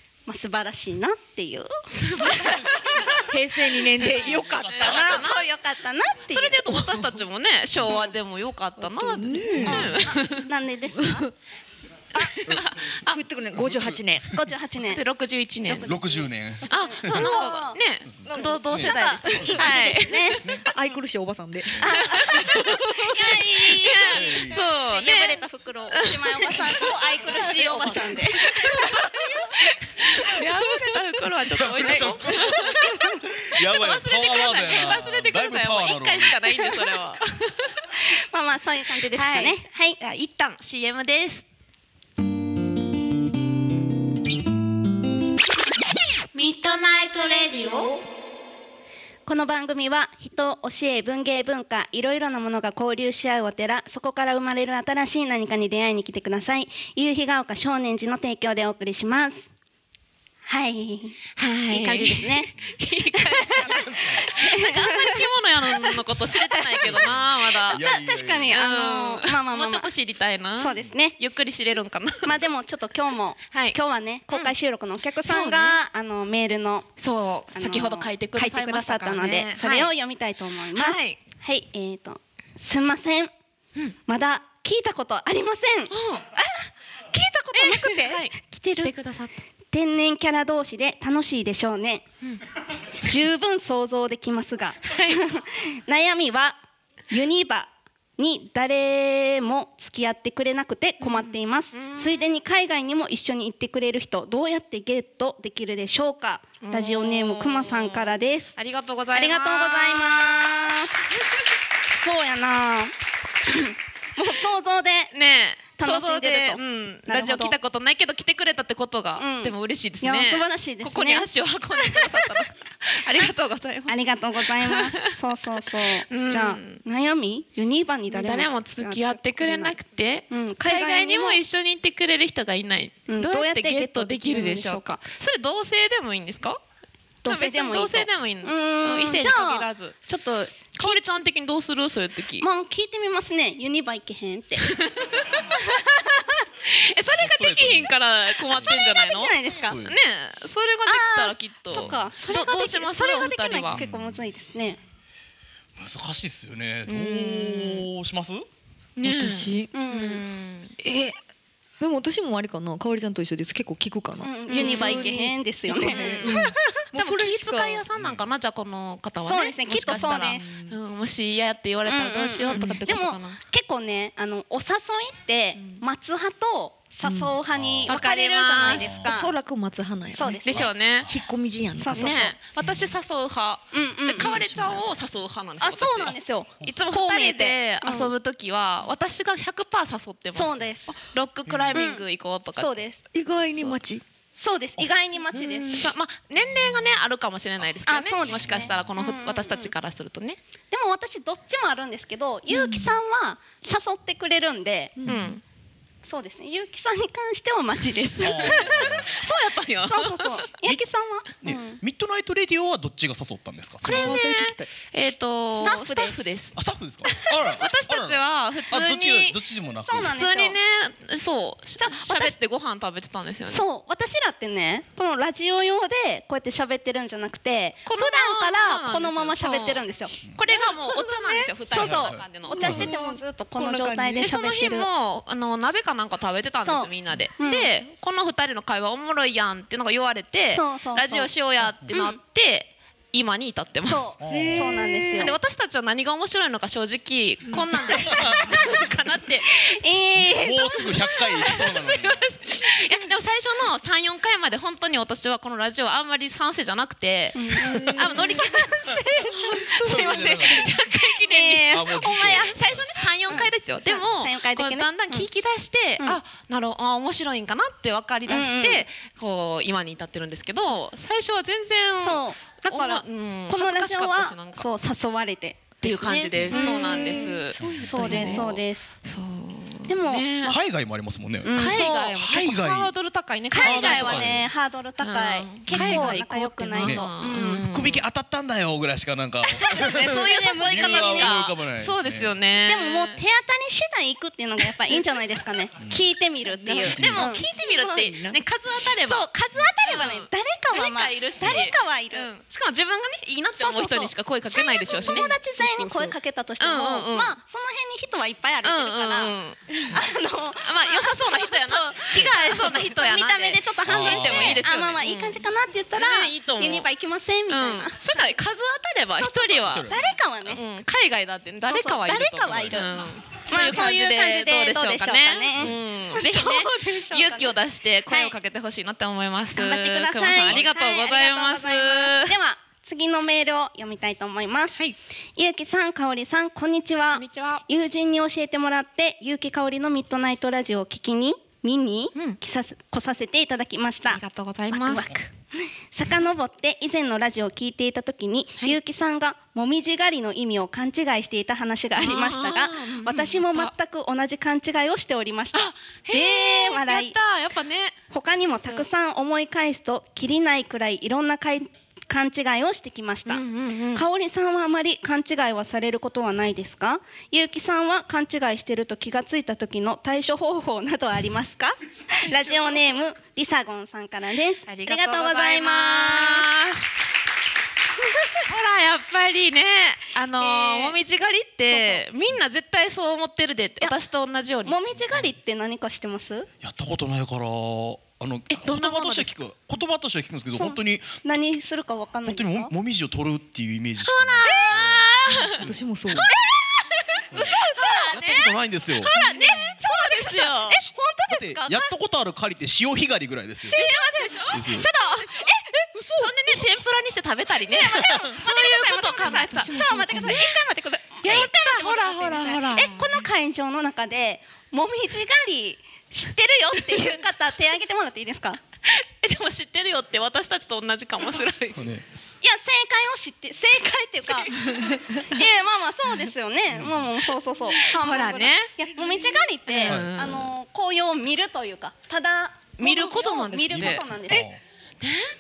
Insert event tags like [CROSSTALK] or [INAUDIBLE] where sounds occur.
まあ、素晴らしいなっていう平成2年でよかっだなそうよかったなっていうそれで言うと私たちもね昭和でも良かったなって、ねうんなんでですかた。食ってくれない。58年。 58年で61年六十 [LAUGHS] 年。あなんかね同同世代でしたいい感じですね、愛くるしいおばさんで。いやいやいやいやそうね破れた袋をおしまいおばさんと愛くるしいおばさんでやめた頃はちょっと置いてこうやば忘い、れてパワーワードやな。忘れてくだぶさいパもワうーだろ一回しかないんでそれはまあまあそういう感じですかねはい、じゃあ一旦 CM ですミッドナイトレディオこの番組は人、教え、文芸、文化、いろいろなものが交流し合うお寺、そこから生まれる新しい何かに出会いに来てください。夕日が丘少年寺の提供でお送りします。はい、はいいい感じですね。なんかあんまり着物屋のこと知れてないけどなまだいやいやいや確かに、あのうんまあまあまもあ、うちょまっと知りたいなあ、そうですね。ゆっくり知れるんかなまあでもちょっと今日も、はい今日はね公開収録のお客さんが、あのメールの、そあのさいましから書いてくださったので、それを読みたいと思います。はいはい、えー、と、すんません。うんまだ聞いたことありません。聞いたことなくて、 [LAUGHS] はい来て来てるくださった天然キャラ同士で楽しいでしょうね。うん十分想像できますが、 [LAUGHS] 悩みはユニバ。に誰も付き合ってくれなくて困っています、うんついでに海外にも一緒に行ってくれる人どうやってゲットできるでしょうかラジオネームくまさんからですありがとうござあいりまがすとうござい [LAUGHS] ます。そうやな。もう想像で。ねえ楽しんでると想像うなん、るほどラジオ来たことないけど来てくれたってことが、うんでも嬉しいですいねや、素晴らしいですね。ここに足を運んでくださったのありがとうございますありがとうございます。そうそうそう。うんじゃあ悩み？ユニバに誰も [LAUGHS] 誰も付き合ってくれなくてうん、海外にも海一緒に行ってくれる人がいない、うんどうやってどうやってゲットできるでしょうかそれ同性でもいいんですか同性でもいいと同性でもいいのうーん異性にじゃあ限らずちょっとかおりちゃん的にどうするそういう時、まあ聞いてみますね。ユニバ行けへんって。えそれができひんから困ってんじゃないでのきないですかそ？うよねえそれができたらきっとそっか。それどがどでうきしますそれができお二ない人はと結構むずいですね。難しいっすよね。うんどうします？ねえ私うん。ううんんえでも私もあれかな。かおりちゃんと一緒です。結構聞くかな。ユニバ行けへんですよね。うんもでもうそれし気か遣い屋さんなんかなじゃあこの方はねそうですね。もきっしとかしたそうらです。うん、もし嫌やって言われたらどうしようとかってことかな、うん結構ねあのお誘いってうん待つ派と誘う派にうん分かれるじゃないですうんおか。そらく松花や。そうですでしょうね引っ込み思案のそうかそうそうな。ね私誘う派うんうんうんでかわれちゃんを誘う派なんですあそうなんですすよ。いつもこう見二え人てで遊ぶ時は私が100%誘ってますそうです。ロッククライミング行こうとかそうです。意外に町。そうです。意外に待ちです。さまあ年齢がねあるかもしれないですけどあそうですねねもしかしたらこのふうんうんうん私たちからするとねでも私どっちもあるんですけど、ゆうきさんは誘ってくれるんで、ううんそそうやっ。うですね。ゆうきさんに関しては待ちです。そうたんやそうそう。ゆうきさんは、うねん、ミッドナイトレディオはどっちが誘ったんですか？これそねもそもえっとスタッフですですあスタッフですか？あら私たちは普あら通あどっちがにどっちでもなく。そうなんで普すよ通にねそうしそう私喋ってご飯食べてたんですよねそう私らってねこのラジオ用でこうやって喋ってるんじゃなくてこ普のま段からまこのまま喋ってるんですよこれがもうお茶なんですよ二人の中でのお茶しててもずっとこの状態ででそ喋のって日るもあの鍋かなんか食べてたんでそうすみんなで、うんでこの二人の会話おもろいやんってのが言われてそうそうそうラジオしようやってなって、今に至ってますそうあーへーそうなんですよで私たちは何が面白いのか正直こんな [LAUGHS] んでかなっていえもうすぐ100回行きそう [LAUGHS] なのに。やでも最初の34回まで本当に私はこのラジオあんまり賛成じゃなくて、ーあ乗り切ってすいません。記念に、 [LAUGHS] あもうずっとお前や最初ね三四回ですよ、んでもそう34回だこけねうだんだん聞き出して、うんあなるほどあ面白いんかなって分かり出して、うんうんこう今に至ってるんですけど最初は全然うそうだからんこのラジオ恥ずかしかったしなんはかそう誘われてっていう感じです、うんそうなんですそうですそうですそうでも、ね海外もありますもんね。うん海外もそう結構海外ハードル高いね海外ねはねハードル高いうん結構仲良くないねと、うん福引き当たったんだよぐらいしかなんか。ねそういう誘い方理由がし思い浮かかばないですねそうですよねでももう手当たり次第行くっていうのがやっぱいいんじゃないですかねうん聞いてみるっていうでもうん聞いてみるってね数当たればそう数当たればねうん誰かは誰まあかいるし誰かはいるうんしかも自分がねいいなって思う人にしか声かけないでしょうしね友達全員に声かけたとしても、うんうんうんまあその辺に人はいっぱい歩いてるから、うんうんうんあのまあ良さそうな人やな気が合いそうな人やな見た目でちょっと判断してあーもでもいいいいでですよねあまあまあいい感じかなって言ったら、ねいいと思うユニバ行きませんみたいな、うんそしたら数当たれば一人はそうそう誰かはね、うん海外だって誰かはいるとそう思うそう誰かはいるうんそういう感じでどうでしょうかねうんぜひねどうでしょうかね勇気を出して声をかけてほしいなって思います。頑張ってください久保んありがとうございまはいあ [LAUGHS] りがとうございますす。では次のメールを読みたいと思います、はいゆうきさんかおりさんこんにちはにちは。友人に教えてもらってゆうきかおりのミッドナイトラジオを聞きに見にうん。来させ来させていただきましあたりがとうございワまクすワ。ク遡って以前のラジオを聞いていた時に、はいゆうきさんがもみじ狩りの意味を勘違いしていた話がありましたあがー、私も全く。く同じ勘違いをしておりましたへえ、えー笑いやった、やっぱね。他にもたくさん思い返すときりないくらいいろんなかい勘違いをしてきました、香顔織さんはあまり勘違いはされることはないですかゆうきさんは勘違いしてると気がついた時の対処方法などはありますかラジオネームリサゴンさんからですありがとうございます [LAUGHS] ほらやっぱりねあのーえーもみじ狩りってみんな絶対そう思ってるでっていや私と同じようにもみじ狩りって何か知ってますやったことないから。あのえ言どんなも葉のとですしてかは聞く言葉としては聞くんですけどそう本当に何するかわかんな本いで当すにかももみじを取るっていうイメージしかない。私もそう。やったことないんですそよ。うですよえ本当ですか？やったことある狩りって潮干狩りぐらいですよ。でしょですよ嘘そんでね天ぷらにして食べたりね [LAUGHS] そういうことを考えてたちょっと待ってください。待ってくださいやっえたほらほらほらえこの会場の中でもみじ狩り知ってるよっていう方手挙げてもらっていいですかいやえでも知ってるよって私たちと同じかもしれない [LAUGHS] ね正解を知って正解っていうか [LAUGHS] えまあまあそうですよねまあまあそうそうそうほらねいやもみじ狩りって、うんあの紅葉を見るというかただ見ることなんですね見ることなんですあ